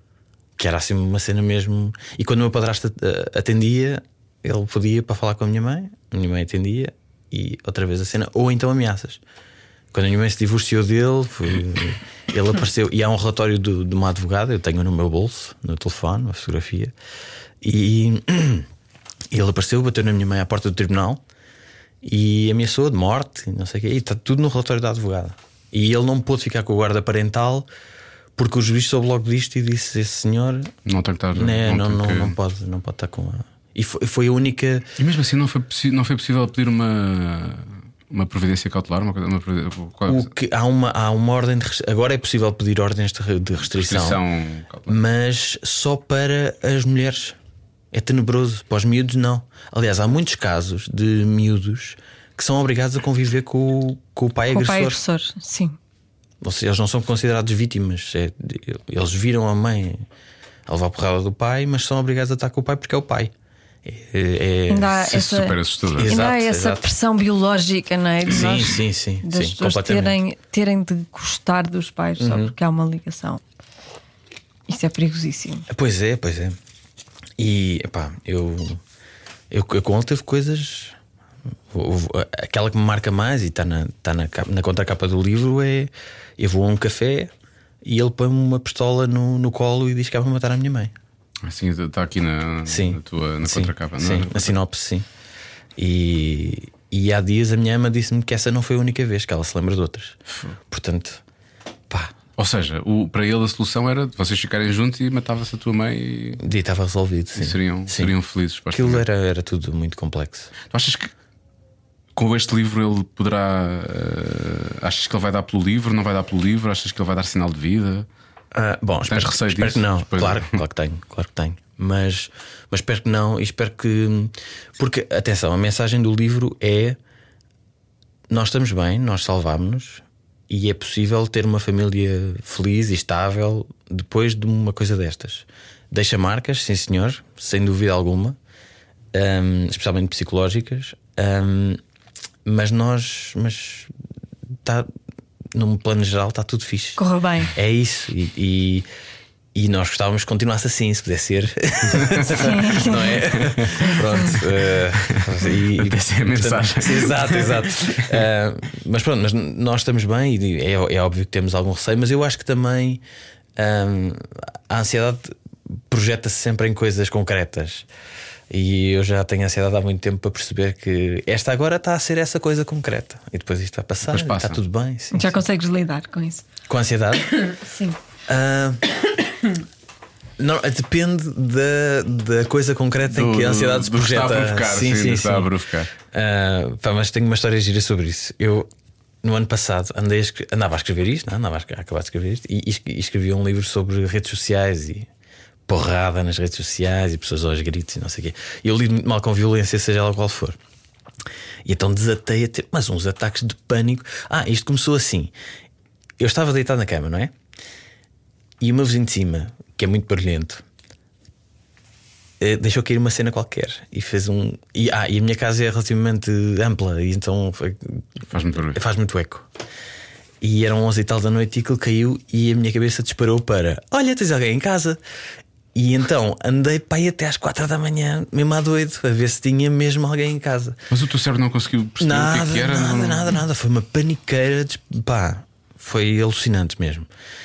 Que era assim uma cena mesmo. E quando o meu padrasto eh, atendia, ele podia para falar com a minha mãe, a minha mãe atendia e outra vez a cena, ou então ameaças. Quando a minha mãe se divorciou dele, foi- ele apareceu. E há um relatório do- de uma advogada, eu tenho no meu bolso, no telefone, uma fotografia. E, e ele apareceu, bateu na minha mãe à porta do tribunal e ameaçou de morte, e não sei o quê. E está tudo no relatório da advogada. E ele não pôde ficar com a guarda parental porque o juiz soube logo disto e disse: Esse senhor Não tem que estar. né, não, tem não, que- não pode, não pode estar com a. E foi, foi a única. E mesmo assim não foi, possi- não foi possível pedir uma, uma providência cautelar? Uma, coisa- uma providência, qual- é O que, há, uma, há uma ordem de. res- Agora é possível pedir ordens de, re- de restrição, restrição cautelar. mas só para as mulheres. É tenebroso. Para os miúdos, não. Aliás, há muitos casos de miúdos que são obrigados a conviver com, o- com o pai Com o É agressor. pai agressor, sim. Ou seja, eles não são considerados vítimas. É, eles viram a mãe a levar a porrada do pai, mas são obrigados a estar com o pai porque é o pai. É, é- Ainda há Isso é Ah, essa, super assustador. Exato, ainda há essa exato. pressão biológica, não é? De Sim, nós- sim, sim, Das sim, pessoas completamente. Uhum. terem, terem de gostar dos pais só porque há uma ligação. Isso é perigosíssimo. Pois é, pois é. E epá, eu, eu, eu com ele teve coisas. vou- vou- Aquela que me marca mais e está na, tá na, capa- na contracapa do livro é: eu vou a um café e ele põe-me uma pistola no, no colo e diz que vai matar a minha mãe. Assim está aqui na, Sim. na tua na sim, contracapa. não é? Sim, assim. na sinopse, sim. E, e há dias a minha ama disse-me que essa não foi a única vez, que ela se lembra de outras. Portanto, pá, Ou seja, o- para ele a solução era vocês ficarem juntos e matava-se a tua mãe e, e estava resolvido. Sim. e seriam, sim. seriam felizes. supostamente. Aquilo é- era, era tudo muito complexo. Tu achas que com este livro ele poderá. eh, achas que ele vai dar pelo livro? Não vai dar pelo livro? Achas que ele vai dar sinal de vida? Ah, bom, espero, receio espero disso? que não. Depois- Claro, claro que tenho, claro que tenho. Mas, mas espero que não e espero que. Porque, atenção, a mensagem do livro é: nós estamos bem, nós salvámos-nos e é possível ter uma família feliz e estável depois de uma coisa destas. Deixa marcas, sim senhor, sem dúvida alguma, hum, especialmente psicológicas, hum, mas nós. Mas tá, num plano geral está tudo fixe. Corra bem. É isso. E, e, e nós gostávamos que continuasse assim, se pudesse ser. Não é? Pronto. eh, e- e- Essa é a mensagem. Sim, exato, exato. Eh, mas pronto, mas nós estamos bem e é, é óbvio que temos algum receio, mas eu acho que também ahm, a ansiedade projeta-se sempre em coisas concretas. E eu já tenho ansiedade há muito tempo para perceber que esta agora está a ser essa coisa concreta. E depois isto vai passar, Depois passa. está tudo bem. sim, Já sim. consegues lidar com isso? Com a ansiedade? Sim. Ah, não, depende da, da coisa concreta em Do- que a ansiedade do- se do que está a projeta. provocar, sim, do que está a provocar. Ah, pá, mas tenho uma história gira sobre isso. Eu, no ano passado, andei a escre- andava a escrever isto, não? é? andava a escre- a acabar de escrever isto, e, e escre- e escrevi um livro sobre redes sociais e porrada nas redes sociais e pessoas aos gritos e não sei o quê. E eu lido muito mal com violência, seja ela qual for. E então desatei a ter mas uns ataques de pânico. Ah, isto começou assim. Eu estava deitado na cama, não é? E o meu vizinho de cima, que é muito barulhento, eh, deixou cair uma cena qualquer e fez um. E, ah, e a minha casa é relativamente ampla, e então foi- Faz-me barulho. faz muito eco. E eram 11 e tal da noite e aquilo caiu e a minha cabeça disparou para: Olha, tens alguém em casa. E então andei para aí até às 4 da manhã, mesmo à doido, a ver se tinha mesmo alguém em casa. Mas o teu cérebro não conseguiu perceber Nada, o que, é que era? nada, não... nada, nada. Foi uma paniqueira. des- Pá, foi alucinante mesmo.